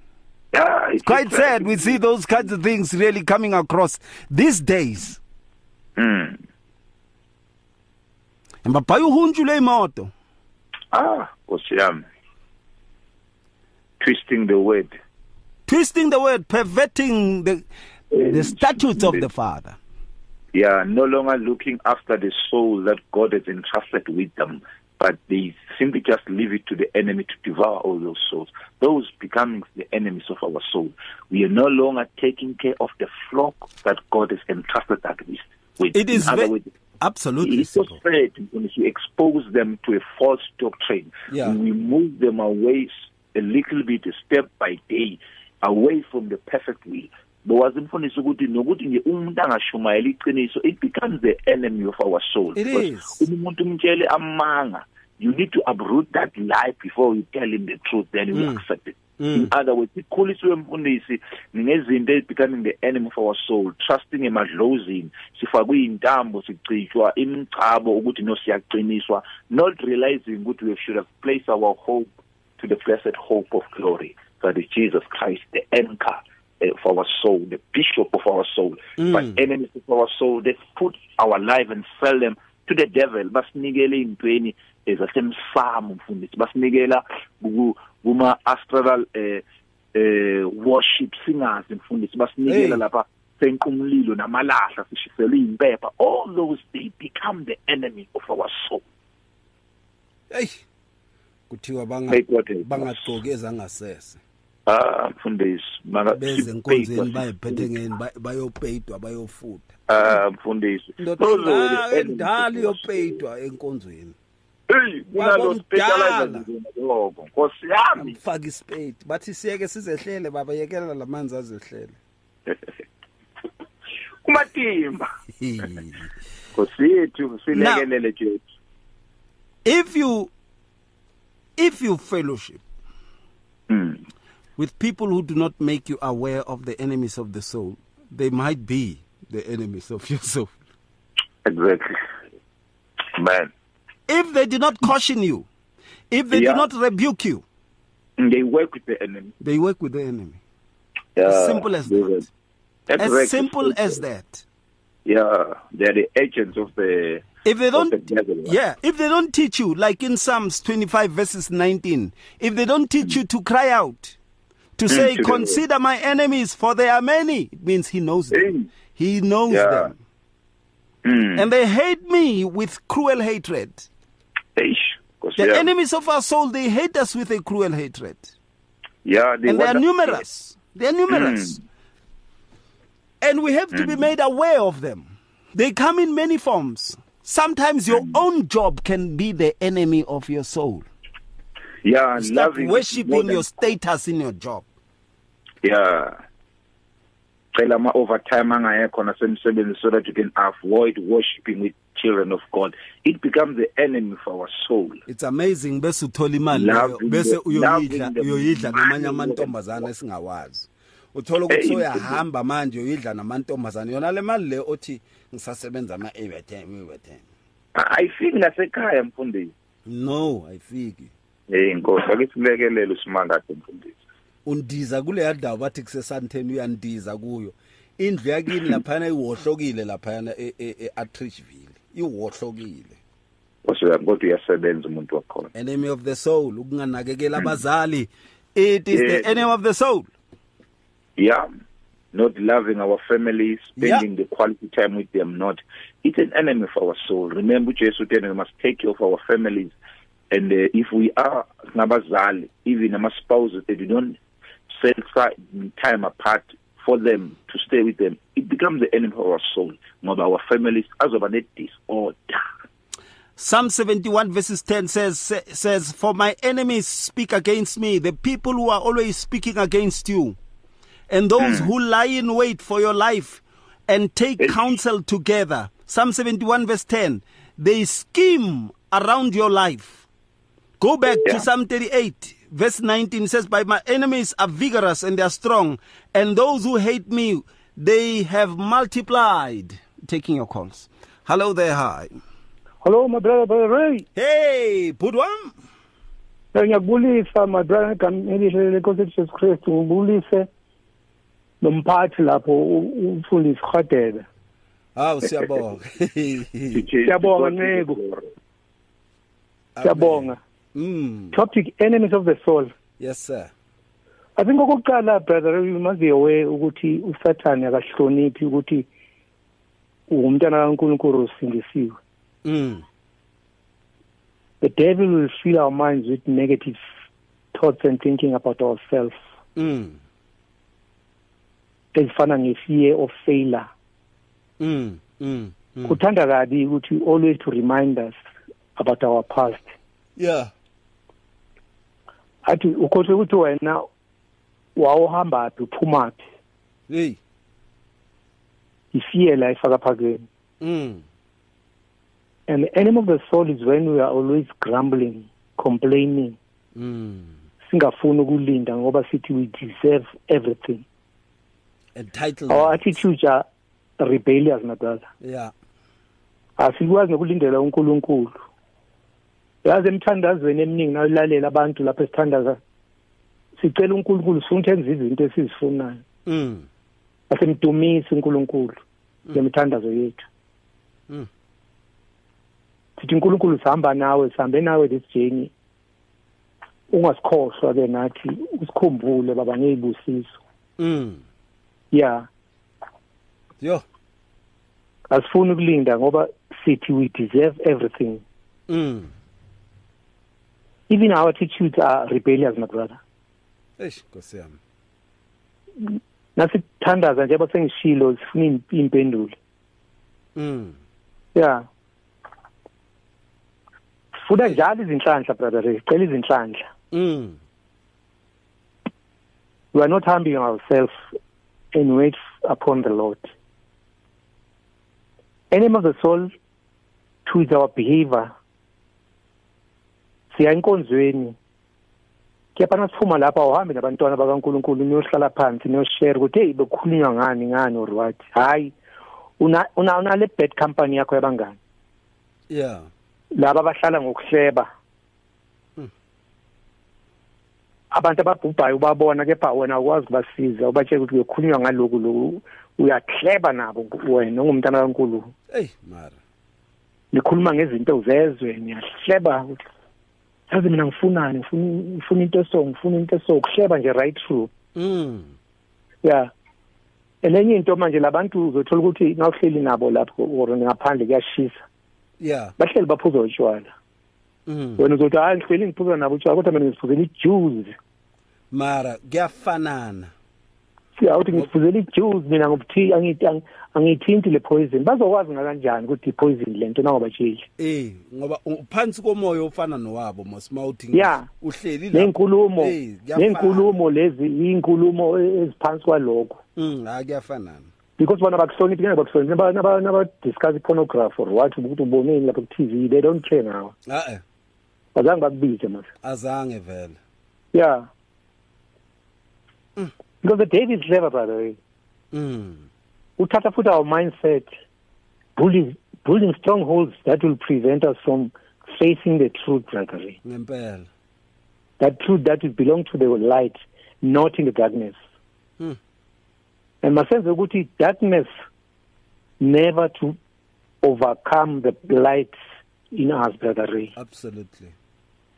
Yeah, it's Quite sad. We see those kinds of things really coming across these days. Mm. Imoto. Ah, Nkosi yami. Twisting the word. Twisting the word, perverting the Eh, the statutes of the Father. Yeah, no longer looking after the soul that God has entrusted with them, but they simply just leave it to the enemy to devour all those souls. Those becoming the enemies of our soul. We are no longer taking care of the flock that God has entrusted us with. with. It is In other ve- words, absolutely. It's so sad when you expose them to a false doctrine. Yeah. We move them away a little bit, step by day, away from the perfect will. Bowazi mfundisi ukuthi nokuthi nje umuntu angashumayela iqiniso it becomes the enemy of our soul. It Because is. uma umuntu umtshele amanga you need to uproot that lie before you tell him the truth then he will Mm. accept it. Mm. In other words, ikhuliswe mfundisi ngezinto ezibecoming the enemy of our soul, trusting emadlozini, sifakwe intambo sicitshwa imchabo ukuthi no siyaqiniswa, not realizing ukuthi we should have placed our hope to the blessed hope of glory, that is Jesus Christ, the anchor uh, for our soul, the bishop of our soul. Mm. But enemies of our soul, they put our life and sell them to the devil. Basinikele intweni ezasemsamo mfundisi. Basinikela ku- kuma astral eh eh worship singers mfundisi. Basinikela Hey. lapha senqumlilo namalahla sishisela impepha. All those they become the enemy of our soul. Hey. Kuthiwa banga May God help us. bangagcoki ezangasese. ah mfundisi maka bezenkonzweni bayiphethe ngeni bayopaidwa bayofutha ah mfundisi lozulu endali yopaidwa enkonzweni Hey, kunalo specialize ngoba Nkosi yami. Ufaka ispade. Bathi siyeke sizehlele baba yekela lamanzi azehlele. Kumatimba. Nkosi yethu silekelele nje. If you if you fellowship with people who do not make you aware of the enemies of the soul they might be the enemies of your soul. Exactly. Man. If they do not caution you if they Yeah. do not rebuke you they work with the enemy. they work with the enemy. Yeah as simple as that. as simple as that. Yeah they're the agents of the if they don't the yeah if they don't teach you like in psalms 25 verses 19 if they don't teach you to cry out to say to consider my enemies for they are many. It means he knows them. He knows Yeah. them. Mm. and they hate me with cruel hatred. Eish, the yami. enemies of our soul they hate us with a cruel hatred. Yeah they and they are numerous. They are numerous. And we have to be made aware of them. They come in many forms. Sometimes your own job can be the enemy of your soul. Yeah start loving worshiping your status in your job yeah cela ama overtime angayekho nasemsebenzi so that you can avoid worshiping with children of God. It becomes the enemy for our soul. It's amazing bese uthola imali leyo Loving bese the- uyoyidla loving the uyoyidla money namanye of amantombazana esingawazi. Uthola ukuthi Hey, soyahamba manje uyoyidla namantombazana yona le mali le othi ngisasebenza ama overtime overtime ayifiki nasekhaya mfundisi. No ayifiki. Hey nkosi ake silekelele usimangade mfundisi. Undiza kule ndawo bathi kusesanteni uyandiza kuyo. Indlu yakini laphana iwohlokile laphana e- e- e-Atteridgeville iwohlokile. Nkosi yami kodwa uyasebenza umuntu wakhona. Enemy of the soul ukunganakekela abazali. It is Yeah. the enemy of the soul. Yeah. Not loving our families spending the quality time with them not. It's an enemy for our soul. Remember Jesus said we must take care of our families. And uh, if we are ngabazali even ama spouses they do not set time apart for them to stay with them it becomes the enemy of our soul ngoba our families azoba ne disorder Psalm 71 verses 10 says says for my enemies speak against me the people who are always speaking against you. And those who lie in wait for your life and take counsel together. Psalm 71 verse 10 they scheme around your life. Go back to Psalm 38, verse 19 says, By my enemies are vigorous and they are strong, and those who hate me, they have multiplied. Taking your calls. Hello there, hi. Hello, my brother, brother Ray. Hey, Budwam. Ngiyakubulisa my brother egameni elihle lenkosi Jesu Kristu ngibulise nomphathi lapho umfundisi Khadebe. Hawu siyabonga. Siyabonga Ncebo. Siyabonga. Mm. Topic enemies of the soul. Yes sir. I think okokuqala brother you must be aware ukuthi uSathane akahloniphi ukuthi umntana kaNkulunkulu usindisiwe. Mm. The devil will fill our minds with negative thoughts and thinking about ourselves. Mm. ezifana nge-fear of failure Mm. Mm. mm. kuthanda kabi ukuthi always to remind us about our past Yeah. Athi ukhohle ukuthi wena wawuhambaphi uphumaphi Hey. ifear la ifaka phakeni Mm. and the enemy of the soul is when we are always grumbling complaining Mm. singafuni ukulinda ngoba sithi we deserve everything Entitled. our attitudes are rebellious brother Yeah. asikwazi nokulindela uNkulunkulu yazi emthandazweni eminingi nayilalela abantu lapho esithandaza sicela uNkulunkulu sungenza izinto esizifunayo Mm. asemdumisa uNkulunkulu ngemithandazo yethu Mm. sithi uNkulunkulu sihamba nawe sihambe nawe this journey ungasikhohlwa ke nathi usikhumbule baba ngezibusiso Mm. yeah Yo. asifuni ukulinda ngoba sithi we deserve everything Mm. Even our attitudes are rebellious my brother. Eish, Nkosi yami. nasithandaza njengoba sengishilo sifuna im- impendulo. Mm. yeah fuda njalo izinhlanhla brother sicela izinhlanhla. Mm we are not humbling ourselves and wait upon the lord. Enemy of the soul to our behavior siya enkonzweni. Kepha siphuma lapha uhambe nabantwana bakaNkuluNkulu niyohlala phansi niyoshare ukuthi hey bekukhulunywa ngani ngani or what hayi una una una le bad company yakho yabangani. Yeah. Laba abahlala ngokuhleba. Hmm. abantu ababhubhayo ubabona kepha wena ukwazi kubasiza ubatshela ukuthi kukhulunywa ngaloku lo uyahleba nabo wena ungumntana kaNkulunkulu. Hey mara. Nikhuluma ngezinto zezwe niyahleba. ukuthi yazi mina ngifunani ngifuna ngifuna into so ngifuna into so kuhleba nje right through. Mm. Yeah elenye into manje labantu uzothola ukuthi ngawuhleli nabo lapho or ngaphandle kuyashisa. Yeah bahleli baphuza utshwala. Mm. Wena uzothi hayi ngihleli ngiphuza nabo utshwala kodwa mina ngiziphuzela ijuice. Mara kuyafanana. Siyawuthi ngiziphuzela ijuice mina ngobuthi angithi ang- angiyithinti le poison. Bazokwazi ngakanjani ukuthi i-poison lento nangobatsheli eh ngoba uphansi komoya ofana nowabo mosmouthi Yeah. uhleli lapho. nenkulumo. Eh, kuyafana. nenkulumo lezi inkulumo eziphansi kwalokho. Mm ha kuyafanana. Because bona bakuhloniphi ngeke bakuhloniphi. Naba naba naba discuss i-pornography or what? Ukuthi uboneni lapha ku-TV they don't care ngawe ah eh azange bakubize manje azange vele. Yeah because the David clever by the way. Mm. Uthatha futhi our mindset building building strongholds that will prevent us from facing the truth brother ngempela. That truth that will belong to the light not in the darkness. Hmm. and masenze ukuthi darkness never to overcome the light in us brother Ray. Absolutely.